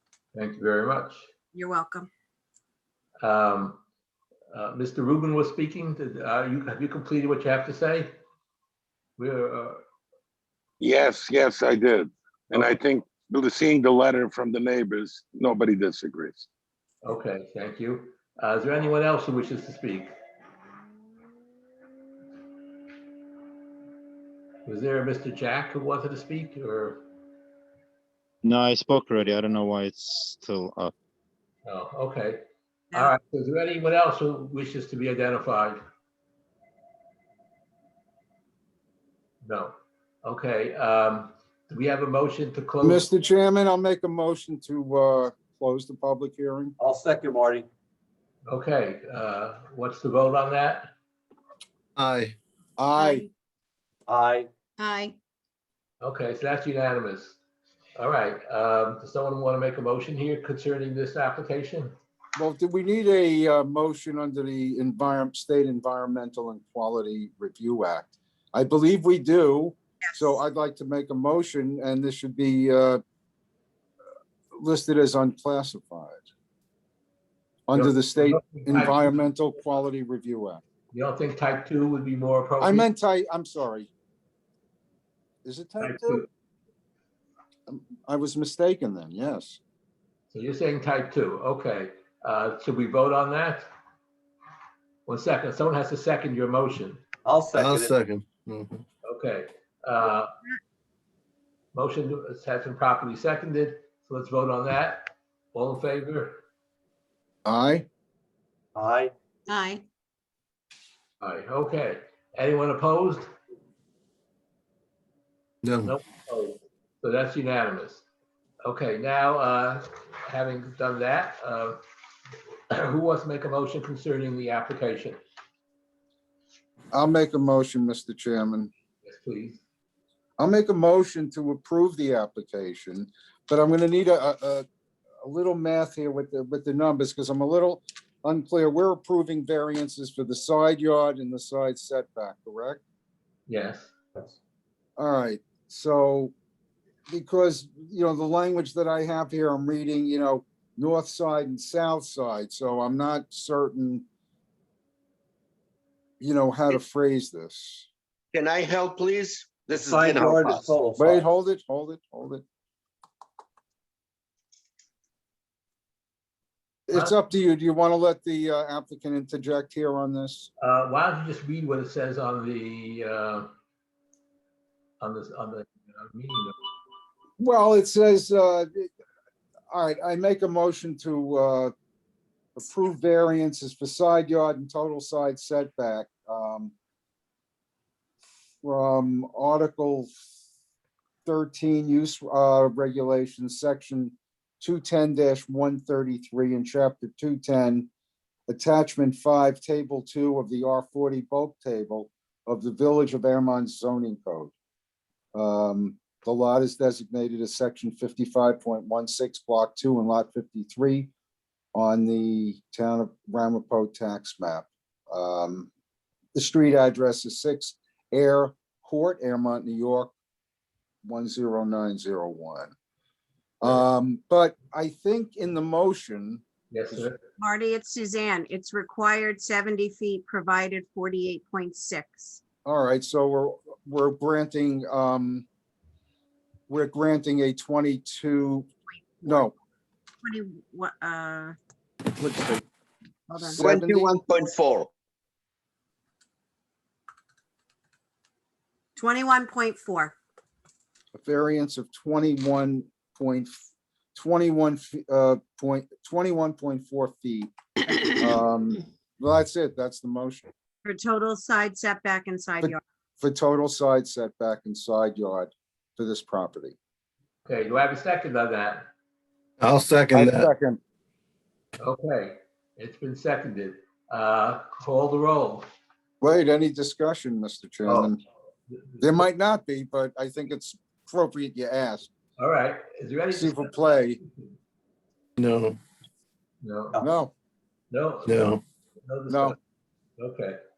Thank you very much. You're welcome. Um, uh, Mr. Rubin was speaking. Did, uh, you, have you completed what you have to say? We're, uh, Yes, yes, I did. And I think the- seeing the letter from the neighbors, nobody disagrees. okay, thank you. Uh, is there anyone else who wishes to speak? Was there a Mr. Jack who wanted to speak or, No, I spoke already. I don't know why it's still up. no, okay. No. All right, is there anyone else who wishes to be identified? No, okay, um, do we have a motion to close? Mr. Uh, Chairman, I'll make a motion to uh, close the public hearing. I'll second Marty. Okay, uh, what's the vote on that? Aye. Aye. Aye. Aye. Okay, so that's unanimous. All right, um, does someone want to make a motion here concerning this application? Well, do we need a uh, motion under the environment, State Environmental and Quality Review Act? I believe we do, so I'd like to make a motion, and this should be uh, listed as unclassified under the State Environmental Quality Review Act. You don't think type two would be more appropriate? I meant type, I'm sorry. Is it type Type two? I was mistaken then, yes. So you're saying type two, okay. Uh, should we vote on that? One second, someone has to second your motion. I'll I'll second it. second. Mhm. Okay, uh, motion has been properly seconded, so let's vote on that. All in favor? Aye. Aye. Aye. All right, okay. Anyone opposed? No, Oh, So that's unanimous. Okay, now, uh, having done that, uh, who wants to make a motion concerning the application? I'll make a motion, Mr. Chairman. Yes, please. I'll make a motion to approve the application, but I'm gonna need a, a, a little math here with the, with the numbers, because I'm a little unclear. We're approving variances for the side yard and the side setback, correct? Yes, All right, so, because, you know, the language that I have here, I'm reading, you know, north side and south side, so I'm not certain, you know, how to phrase this. Can I help, please? This is Side gonna help yard is us. total. Wait, side. hold it, hold it, hold it. It's up to you. Do you want to let the uh, applicant interject here on this? uh, why don't you just read what it says on the, uh, on this, on the uh, meeting? notes? Well, it says, uh, it- all right, I make a motion to, uh, approve variances for side yard and total side setback, um, from Article thirteen use, uh, regulations, section two ten one thirty-three and chapter two ten, attachment five, table two of the R forty bulk table of the Village of Airmont zoning code. Um, the lot is designated as section fifty-five point one six, block two and lot fifty-three on the town of Ramapo tax map. Um, The street address is six Air Court, Airmont, New York, one zero nine zero one. Um, but I think in the motion, Yes, sir. Marty, it's Suzanne. It's required 70 feet, provided 48.6. all right, so we're, we're granting, um, we're granting a twenty-two, no, What do you- what, uh, let's see. hold on. 70? Twenty-one point four. 21.4. a variance of twenty-one point, twenty-one, f- uh, point, twenty-one point four feet. Um, well, that's it. That's the motion For total side setback and side But- yard. for total side setback and side yard for this property. Okay, do I have a second on that? I'll I second that. second. Okay, it's been seconded. Uh, call the roll. Wait, any discussion, Mr. Chairman? There might not be, but I think it's appropriate you ask. All right, is there any? See for play. No, No, No, no. no. no no, discussion. Okay.